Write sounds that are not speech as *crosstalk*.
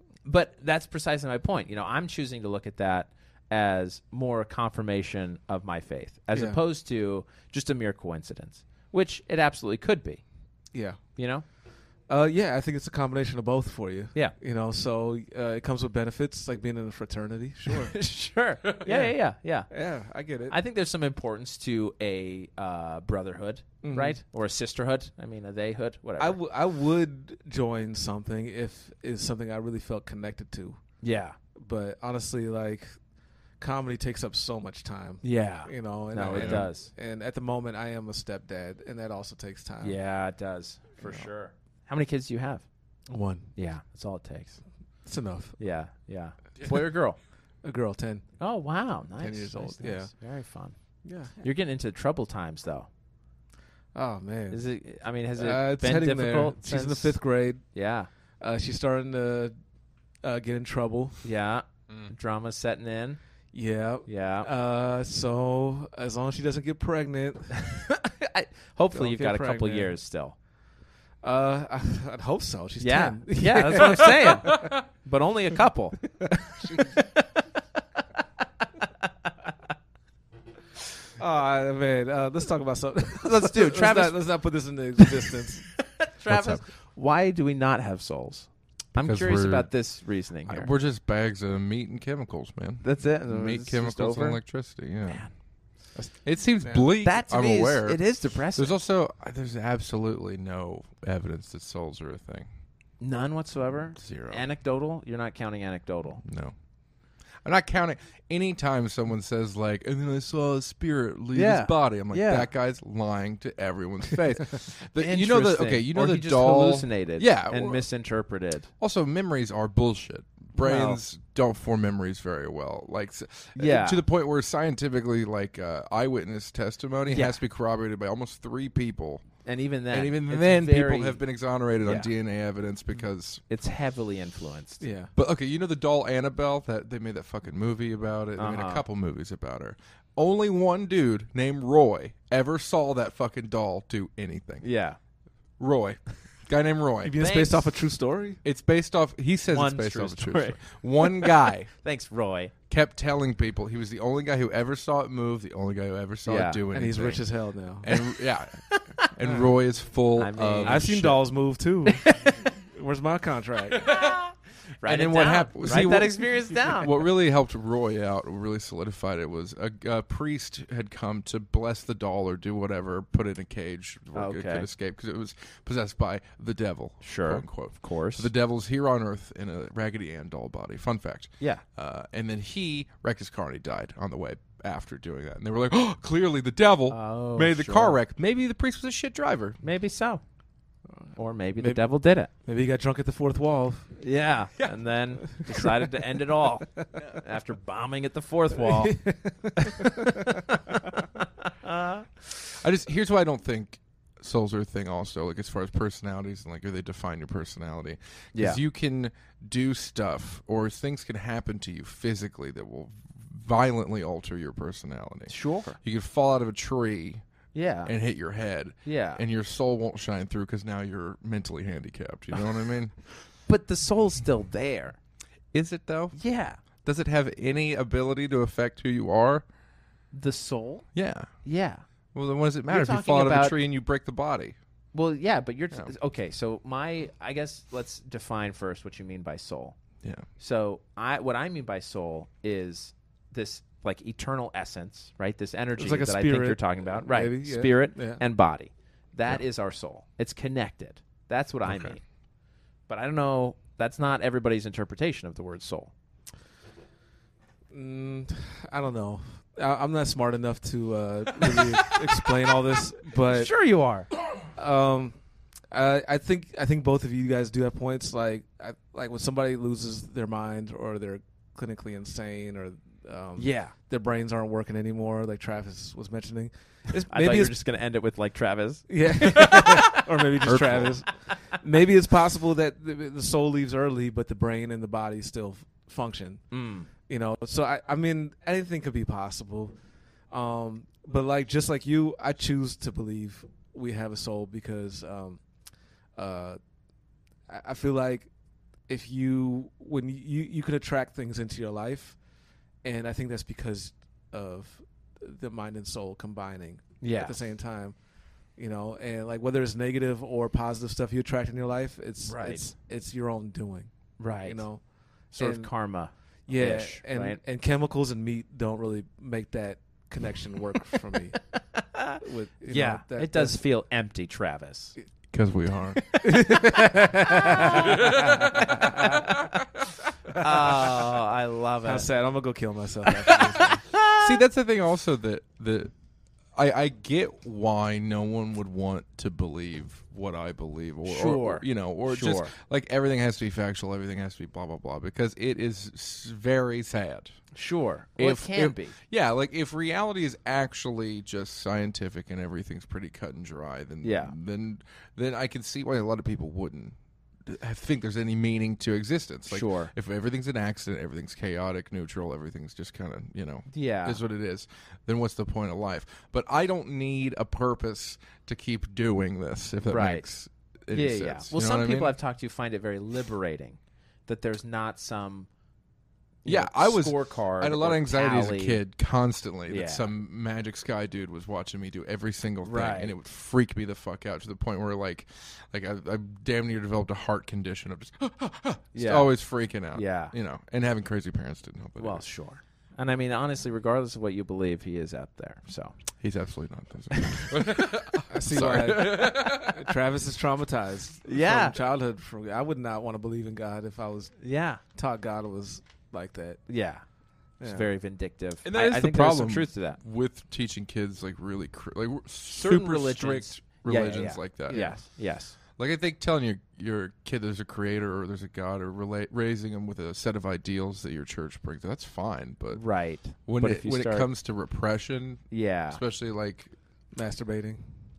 but that's precisely my point. You know, I'm choosing to look at that as more a confirmation of my faith as Yeah. opposed to just a mere coincidence, which it absolutely could be, Yeah. *laughs* you know? Uh, yeah, I think it's a combination of both for you. Yeah. You know, so uh, it comes with benefits like being in a fraternity. *laughs* Sure. sure. Yeah, yeah, yeah, yeah. yeah, I get it. I think there's some importance to a uh, brotherhood, Mm-hmm. right? Or a sisterhood. I mean, a theyhood, whatever. I, w- I would join something if it's something I really felt connected to. yeah. But honestly, like comedy takes up so much time. Yeah. You know, and No, I it am- does. And at the moment, I am a stepdad, and that also takes time. Yeah, it does. For Yeah. sure. How many kids do you have? one. Yeah, that's all it takes. It's enough. Yeah, *laughs* yeah. Boy or girl? A girl, ten. Oh, wow. Nice. years nice, old, nice. Very fun. Yeah. You're getting into trouble times, though. Oh man. Is it, I mean, has it Uh, it's been heading there. difficult? She's in the since- fifth grade. Yeah, Uh, she's starting to uh, get in trouble. yeah. Mm. Drama's setting in. Yeah. Yeah. Uh, so as long as she doesn't get pregnant, *laughs* I, hopefully, Uh, Don't you've get got a couple pregnant. years still. uh, *laughs* I, I'd hope so. She's yeah, ten. *laughs* *laughs* yeah, that's what I'm saying. *laughs* But only a couple. Oh man, uh, let's talk about something. Let's do let's Travis. Not, let's not put this into existence. Travis, What's why do we not have souls? I'm Because curious we're- about this reasoning I- here. We're just bags of meat and chemicals, man. That's it. meat, It's just chemicals, over? and electricity. Yeah, Man. it seems Yeah. bleak. That to I'm me is- aware. it is depressing. There's also uh, there's absolutely no evidence that souls are a thing. None whatsoever. Zero. Anecdotal. You're not counting anecdotal. no. I'm not counting. Anytime someone says like, and then I saw a spirit leave Yeah. his body, I'm like, Yeah. that guy's lying to *laughs* everyone's face. The- you know the Interesting. okay, you know or the he just doll. hallucinated, Yeah, and or- misinterpreted. Also, memories are bullshit. Brains don't form memories very well. Like, s- uh, Yeah. to the point where scientifically, like uh, eyewitness testimony Yeah. has to be corroborated by almost three people, And even then, and even it's then, very- people have been exonerated Yeah. on DNA evidence because. It's heavily influenced. Yeah. But okay, you know the doll Annabelle that they made that fucking movie about it. They made Uh-huh. a couple movies about her. Only one dude named Roy ever saw that fucking doll do anything. Yeah. Roy, guy named Roy. You mean it's Thanks. based off a true story? It's based off. He says One it's based true off a true story. story. *laughs* One guy Thanks, Roy. kept telling people he was the only guy who ever saw it move, the only guy who ever saw Yeah. it do anything. And he's rich as hell now. *laughs* and yeah, and Roy is full I mean- of. I I've seen shit. dolls move too. Where's my contract? Write And it then what down. hap- Write see, that what- *laughs* experience down. What really helped Roy out, what really solidified it, was a, a priest had come to bless the doll or do whatever, put it in a cage where it Okay. could escape because it was possessed by the devil. Sure. quote unquote. of course. So the devil's here on Earth in a Raggedy Ann doll body. Fun fact. yeah. Uh, and then he, Rectus Carney, died on the way after doing that. And they were like, oh, clearly the devil Oh, made the sure. car wreck. Uh, Maybe the priest was a shit driver. Maybe so. Or maybe, the Maybe- devil did it. Maybe he got drunk at the fourth wall. Yeah. *laughs* And then decided to end it *laughs* all after bombing at the fourth wall. *laughs* I just, here's why I don't think souls are a thing also, like as far as personalities and like, do they define your personality? Yeah. Because you can do stuff or things can happen to you physically that will violently alter your personality. sure. You could fall out of a tree Yeah. and hit your head. yeah. And your soul won't shine through because now you're mentally handicapped. You *laughs* know what I mean? but the soul's still there. Is it though? Yeah. Does it have any ability to affect who you are? The soul? Yeah. Yeah. Well, then what does it matter if you talking fall out of about- a tree and you break the body? Well, yeah, but you're Yeah. okay. So my, I guess let's define first what you mean by soul. Yeah. So I, what I mean by soul is this like eternal essence, right? This energy It's like a that I think spirit, you're talking about, right? maybe, yeah, Spirit yeah. and body. That is our soul. It's connected. That's what I Okay. mean. But I don't know. That's not everybody's interpretation of the word soul. Mm, I don't know. I, I'm not smart enough to uh, really *laughs* explain all this, but sure, you are. um, I, I think I think both of you guys do have points. Like I, like when somebody loses their mind or they're clinically insane or um, Yeah. their brains aren't working anymore, like Travis was mentioning. It's, I thought you were it's just going to end it with like Travis. Yeah. *laughs* or maybe just Hurtful. Travis. Maybe it's possible that the, the soul leaves early, but the brain and the body still f- function. Mm. You know, so I, I mean, anything could be possible. Um, but like, just like you, I choose to believe we have a soul because um, uh, I, I feel like if you when you you you can attract things into your life, and I think that's because of the mind and soul combining Yeah. at the same time. You know, and like whether it's negative or positive stuff you attract in your life, it's Right. it's it's your own doing. Right. You know, sort and- of karma. yeah, Ish, and right? and chemicals and meat don't really make that connection work for *laughs* me. With you know, yeah. that- it does that's- feel empty, Travis. *laughs* Because *laughs* we are. *laughs* oh, I love How it. sad! I'm gonna go kill myself. After See, that's the thing also that the I, I get why no one would want to believe what I believe or, or- Sure. you know or Sure. just like everything has to be factual, everything has to be blah blah blah because it is s- very sad. Sure. Well, it If- can if- be. Yeah, like if reality is actually just scientific and everything's pretty cut and dry, then Yeah. then then I can see why a lot of people wouldn't d- think there's any meaning to existence. Like Sure. if everything's an accident, everything's chaotic, neutral, everything's just kind of you know Yeah. is what it is. Then what's the point of life? But I don't need a purpose to keep doing this. If that Right. makes any yeah, sense. yeah. You Well, some know what I people mean? I've talked to find it very liberating that there's not some you Yeah, know, I was- scorecard. I had a lot or of anxiety as a tally. kid constantly Yeah. that some magic sky dude was watching me do every single thing, Right. and it would freak me the fuck out to the point where like, like I, I damn near developed a heart condition of just, *gasps* just Yeah. always freaking out. Yeah. you know, and having crazy parents didn't help. It Well, well, sure. And I mean, honestly, regardless of what you believe, he is out there. So he's absolutely not. *laughs* I see why *laughs* Travis is traumatized. Yeah. from childhood. From I would not want to believe in God if I was yeah, taught God was like that. yeah. It's Yeah. very vindictive. And that I, is I the think there's some problem. truth to that. with teaching kids like really cr- like w- Certain super religions. strict Yeah, yeah, religions yeah. like that. Yes, yes. Like I think telling your your kid there's a creator or there's a god or relate, raising them with a set of ideals that your church brings that's fine. But Right. when but it, if you when start- it comes to repression, Yeah. especially like masturbating.